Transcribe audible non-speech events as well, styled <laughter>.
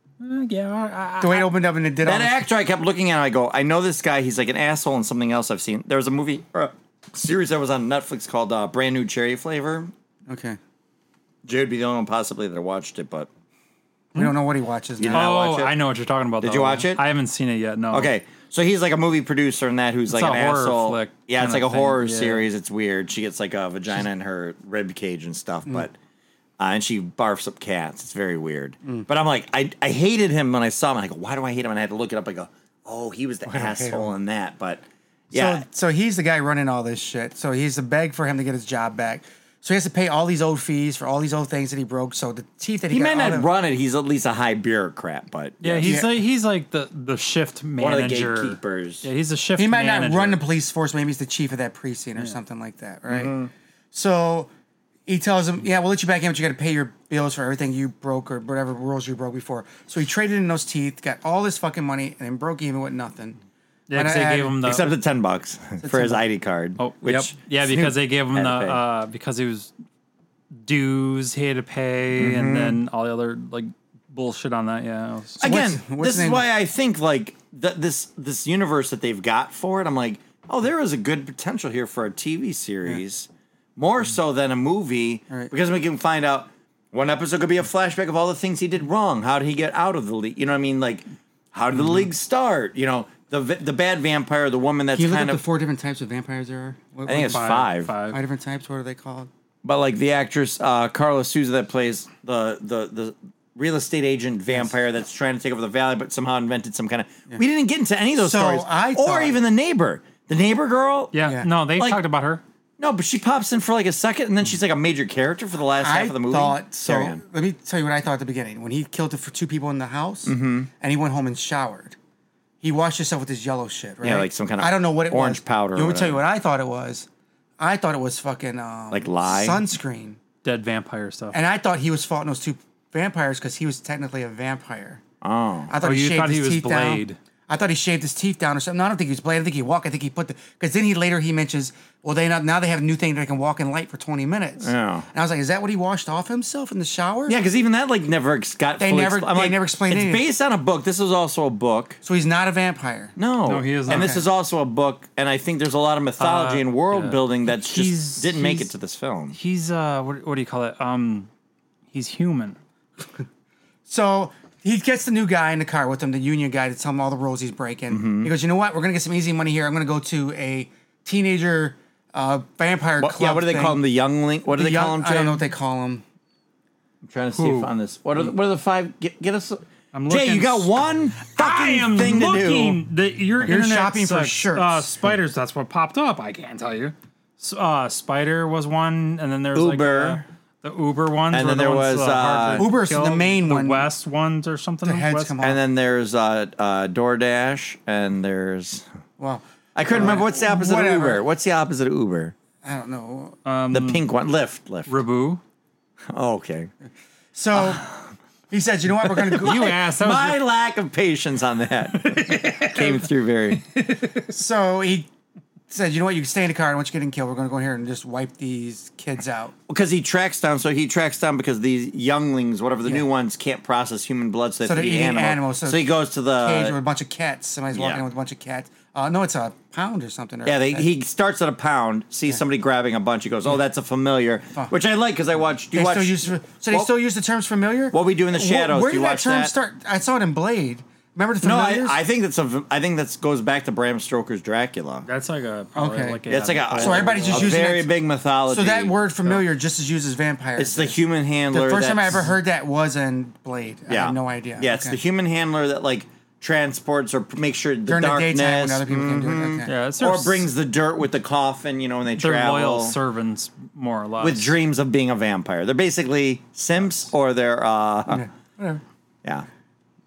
Uh, yeah, I- I- The way it opened up and it did that all this- actor I kept looking at, him, I go, I know this guy. He's like an asshole in something else I've seen. There was a movie or a series that was on Netflix called uh, Brand New Cherry Flavor. Okay, Jay would be the only one possibly that watched it, but we don't know what he watches. You Now. know. I Oh, watch it? I know what you're talking about. Did though. you watch it? I haven't seen it yet. No. okay. So he's like a movie producer and that who's like a an horror asshole. flick yeah, it's like kinda a horror thing, yeah. series. It's weird. She gets like a vagina in her rib cage and stuff, Mm. but uh, and she barfs up cats. It's very weird. Mm. But I'm like, I I hated him when I saw him. I go, why do I hate him? And I had to look it up. I go, oh, he was the do I hate asshole in that. But So, yeah, so he's the guy running all this shit. So he's a beg for him to get his job back. So he has to pay all these old fees for all these old things that he broke. So the teeth that he, he got may all not them- run it. He's at least a high bureaucrat, but Yeah, he's Yeah. like he's like the the shift manager. one of the gatekeepers. Yeah, he's a shift. He might manager. not run the police force. Maybe he's the chief of that precinct or something like that, right? Mm-hmm. So he tells him, "Yeah, we'll let you back in, but you got to pay your bills for everything you broke or whatever rules you broke before." So he traded in those teeth, got all this fucking money, and then broke even with nothing. Yeah, 'cause And I- they gave him the Except the ten bucks for his ID card. oh, yep. yeah because they gave him the had to pay. uh, because he was dues he had to pay Mm-hmm. and then all the other like bullshit on that. Yeah. it was- again, What's- what's this is name- why I think like th- this this universe that they've got for it. I'm like, oh, there is a good potential here for a TV series, more so than a movie, Right. because we can find out one episode could be a flashback of all the things he did wrong. How did he get out of the league? You know what I mean? Like, how did the league start? You know, the v- the bad vampire, the woman that's Can you look kind up of the four different types of vampires there are? What, I think it's five. five. five different types. What are they called? But like the actress uh, Carla Souza that plays the the the real estate agent vampire that's trying to take over the valley, but somehow invented some kind of. We didn't get into any of those So stories, I or thought- even the neighbor, the neighbor girl. Yeah. Yeah. No, they Like- talked about her. No, but she pops in for like a second, and then she's like a major character for the last half of the movie. thought Carry so. on. Let me tell you what I thought at the beginning. When he killed it for two people in the house, Mm-hmm. and he went home and showered, he washed himself with this yellow shit, right? Yeah, like some kind of I don't know what it orange was. powder or You want me to tell you what whatever. I thought it was? I thought it was fucking um, Like lye? sunscreen, Dead vampire stuff. and I thought he was fighting those two vampires because he was technically a vampire. Oh, I thought Oh, he you shaved thought his he was teeth Blade. down. I thought he shaved his teeth down or something. No, I don't think he was blade. I think he walked. I think he put the because then he later he mentions well they not, now they have a new thing that they can walk in light for twenty minutes. Yeah. And I was like, is that what he washed off himself in the shower? yeah, because even that like never ex- got. They fully never- expl- they never explained It's anything. based on a book. This is also a book. So he's not a vampire. No, No, he is And not. this is also a book, and I think there's a lot of mythology Uh, and world yeah. building that's He's- just didn't make he's- it to this film. He's uh, what, what do you call it? Um, he's human. So he gets the new guy in the car with him, the union guy, to tell him all the rules he's breaking. Mm-hmm. He goes, you know what? We're gonna get some easy money here. I'm gonna go to a teenager uh, vampire What, club. yeah, what do they thing. call him? The youngling? What do The they call young- him? I don't Jay? know what they call him. I'm trying to see Who? if on this. What are the, what are the five? Get, get us. I'm Jay, you looking- got one fucking thing to do. The, your You're internet shopping for sucks. shirts. Uh, spiders. That's what popped up. I can't tell you. S- uh, spider was one, and then there was Uber. Like, uh, the Uber ones, And were then the there ones, was, uh, hard to uh, Uber's kill. the main the one. West ones or something. The heads West- come off. And then there's uh, uh, DoorDash, and there's Well, I couldn't remember what's the opposite whatever. Um, of Uber. What's the opposite of Uber? I don't know. the pink one, Lyft, Lyft. Rabu. oh, okay. So he says, you know what? <laughs> We're gonna go. <laughs> You ass. That was My <laughs> lack of patience on that came through very. So he said, you know what, you can stay in the car and once you get in kill, we're gonna go in here and just wipe these kids out. because he tracks down. So he tracks down because these younglings, whatever the new ones, can't process human blood, so they So have to they're eat eating animal. animals, So, so he goes to Cage with the a bunch of cats. Somebody's walking Uh, yeah. in with a bunch of cats. Uh, no, it's a pound or something. Or yeah. They, he starts at a pound, sees somebody grabbing a bunch. He goes, "Oh, that's a familiar," which I like because I watched. You they watch still use so they Well- still use the terms familiar. What We Do in the Wh- Shadows, Where do did you that watch term that? start? I saw it in Blade. Remember the No, familiars? I, I think that's a. I think that's goes back to Bram Stoker's Dracula. That's like a probably Okay. like a, That's like a So everybody's just a using very that- big mythology. so that word familiar just as used as vampire. It's the human handler. The first time I that's- ever heard that was in Blade. I had no idea. Yeah, it's Okay. the human handler that like transports or p- makes sure the during darkness mm-hmm. the daytime when other people can do it. Okay. yeah, it's their, or brings the dirt with the coffin. You know when they their travel loyal servants more or less with dreams of being a vampire. They're basically simps or they're uh yeah, Yeah, Whatever.